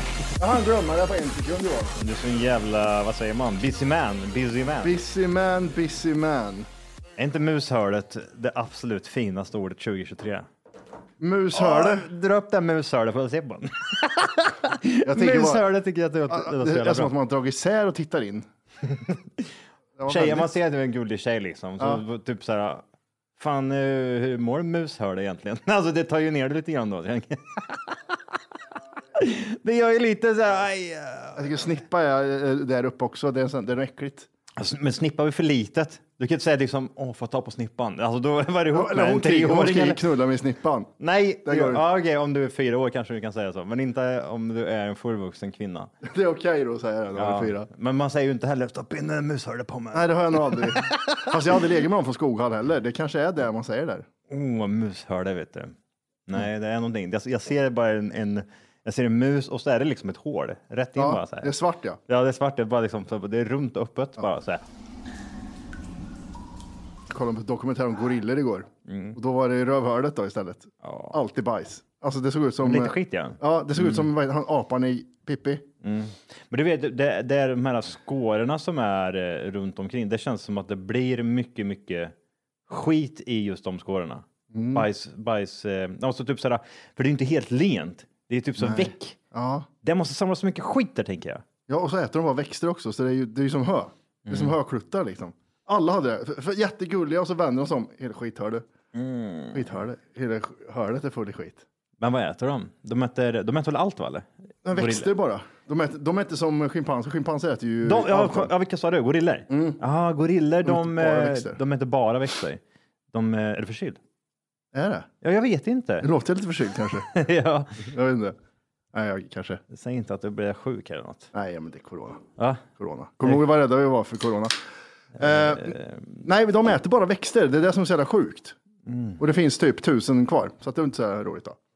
Han glömmer det på en sekund Johan. Du är så en jävla, vad säger man? Busy man. Busy man. Busy man, busy man. Är inte mushörlet det absolut finaste ordet 2023? Mushörde. Dra upp det här mushörlet på zibban. Jag tänker bara, Mushörlet tycker jag att det låter det, det låter så det är som jävla att bra. man har dragit isär och tittar in. Det var Tjejer, väldigt- man ser att du är en gullig tjej liksom. Så typ så här, fan eh, hur mår mushörlet egentligen? Alltså det tar ju ner det lite grann då. det gör ju lite så här, aj, eh. Jag tycker snippa är eh, där uppe också, det är, sånt- det är nog äckligt. alltså, men snippan var för litet. Du kan inte säga liksom, åh, får jag ta på snippan? Alltså då var det ihop med Eller en hon krig- hon treåring. ska ju eller- knulla med snippan. Nej, Det gör du. ja, okej, om du är fyra år kanske du kan säga så, men inte om du är en fullvuxen kvinna. Det är okej då säger jag när man är fyra. Men man säger ju inte heller stopp in en mushörde på mig. Nej, det har jag nog aldrig. Fast jag har aldrig legat med någon från Skoghall heller. Det kanske är det man säger där. Oh, mushörde vet du. Nej, det är någonting. Jag, jag ser bara en, en, jag ser en mus och så är det liksom ett hål rätt in bara Ja, så här. det är svart ja. Ja, det är svart. Det är bara liksom, så- det är runt och öppet bara så här. Jag kollade på en dokumentär om gorillor igår. Mm. Och då var det rövhålet då istället. Alltid bajs. Alltså det såg ut som... Lite skit ja. Ja, det såg ut Mm. som vad- han apan i Pippi. Men du vet, det, det är de här skårorna som är eh, runt omkring. Det känns som att det blir mycket, mycket skit i just de skårorna. Mm. Bajs, bajs, eh, alltså typ sådär, för det är ju inte helt lent. Det är typ så väck. Ja. Det måste samlas så mycket skit där tänker jag. ja, och så äter de bara växter också, så det är ju, det är ju som hö. Det är som Mm. hökluttar liksom. Alla hade det. För, för jättegulliga och så vänder de sig om. Hela skithörde. Mm. Skithörde. Hela sk- hörnet är fullt i skit. Men vad äter de? De äter, de äter väl allt va? eller? Den växter bara. De, äter, de är inte som schimpanser. Schimpanser äter ju... De, ja, allt. ko- ja, vilka sa du? Gorillor? Ja, De gorillor, äter de, bara eh, växter. de är inte bara växter. De, eh, är du förkyld? Är det? Ja, jag vet Det inte. låter lite förkyld kanske. ja. Jag vet inte. Nej, jag, kanske. Säg inte att du blir sjuk eller något. Nej, men det är corona. Ja. corona. Kommer du ihåg vad rädda vi var för corona? Eh, nej, men de äter bara växter. Det är det som är så jävla sjukt. Och det finns typ tusen kvar, så att det är inte så här roligt. Då.